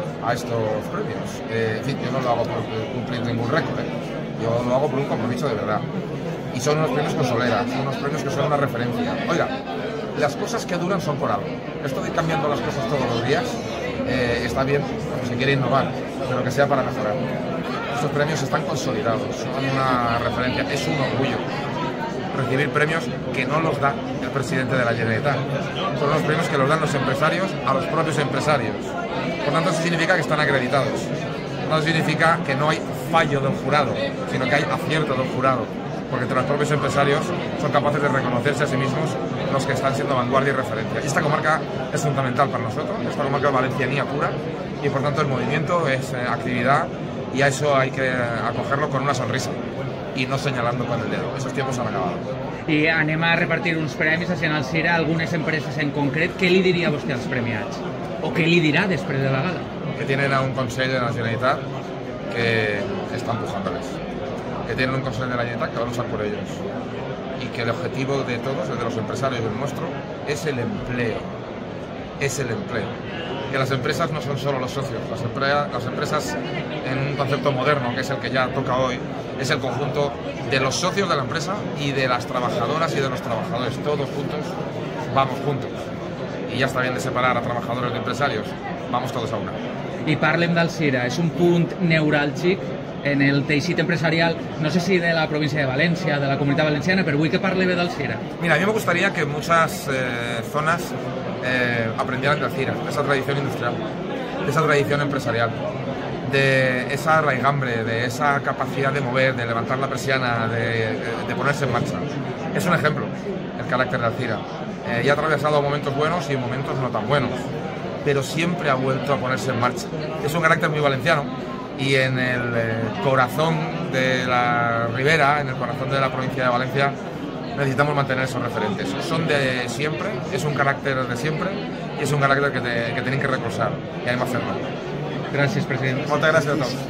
a estos premios. Eh, en fin, yo no lo hago por cumplir ningún récord, ¿eh? yo lo hago por un compromiso de verdad. Y son unos premios con solera, son unos premios que son una referencia. Oiga, las cosas que duran son por algo. Esto de cambiando las cosas todos los días eh, está bien, se quiere innovar, pero que sea para mejorar. Estos premios están consolidados, son una referencia, es un orgullo recibir premios que no los da el presidente de la Generalitat. Son los premios que los dan los empresarios a los propios empresarios. Por tanto, eso significa que están acreditados. No significa que no hay fallo del jurado, sino que hay acierto del jurado porque entre los propios empresarios son capaces de reconocerse a sí mismos los que están siendo vanguardia y referencia. Y esta comarca es fundamental para nosotros, esta comarca es valencianía pura y por tanto el movimiento es eh, actividad y a eso hay que acogerlo con una sonrisa y no señalando con el dedo. Esos tiempos han acabado. I anem a repartir uns premis a el Cira a algunes empreses en concret. Què li diria vostè als premiats? O què li dirà després de la gala? Que tienen a un Consell de la Generalitat que está empujándoles. Que tienen un Consejo de la Generalitat que va a luchar por ellos. Y que el objetivo de todos, el de los empresarios y el nuestro, es el empleo. Es el empleo. Que las empresas no son solo los socios, las, emplea- las empresas en un concepto moderno, que es el que ya toca hoy, es el conjunto de los socios de la empresa y de las trabajadoras y de los trabajadores. Todos juntos, vamos juntos. Y ya está bien de separar a trabajadores de empresarios, vamos todos a una. I parlem del Cira, és un punt neuràlgic en el teixit empresarial, no sé si de la província de València, de la comunitat valenciana, però vull que parli bé del Cira. Mira, a mí me gustaría que muchas eh, zonas eh, aprendieran de Alcira, de esa tradición industrial, de esa tradición empresarial, de esa raigambre, de esa capacidad de mover, de levantar la persiana, de, de ponerse en marcha. Es un ejemplo el carácter de Alcira. Eh, y ha atravesado momentos buenos y momentos no tan buenos, pero siempre ha vuelto a ponerse en marcha. Es un carácter muy valenciano y en el eh, corazón de la Ribera, en el corazón de la provincia de Valencia, necesitamos mantener esos referentes. Son de siempre, es un carácter de siempre y es un carácter que, te, que tienen que reposar y además hacerlo. Gràcies, president. Moltes gràcies a dentro.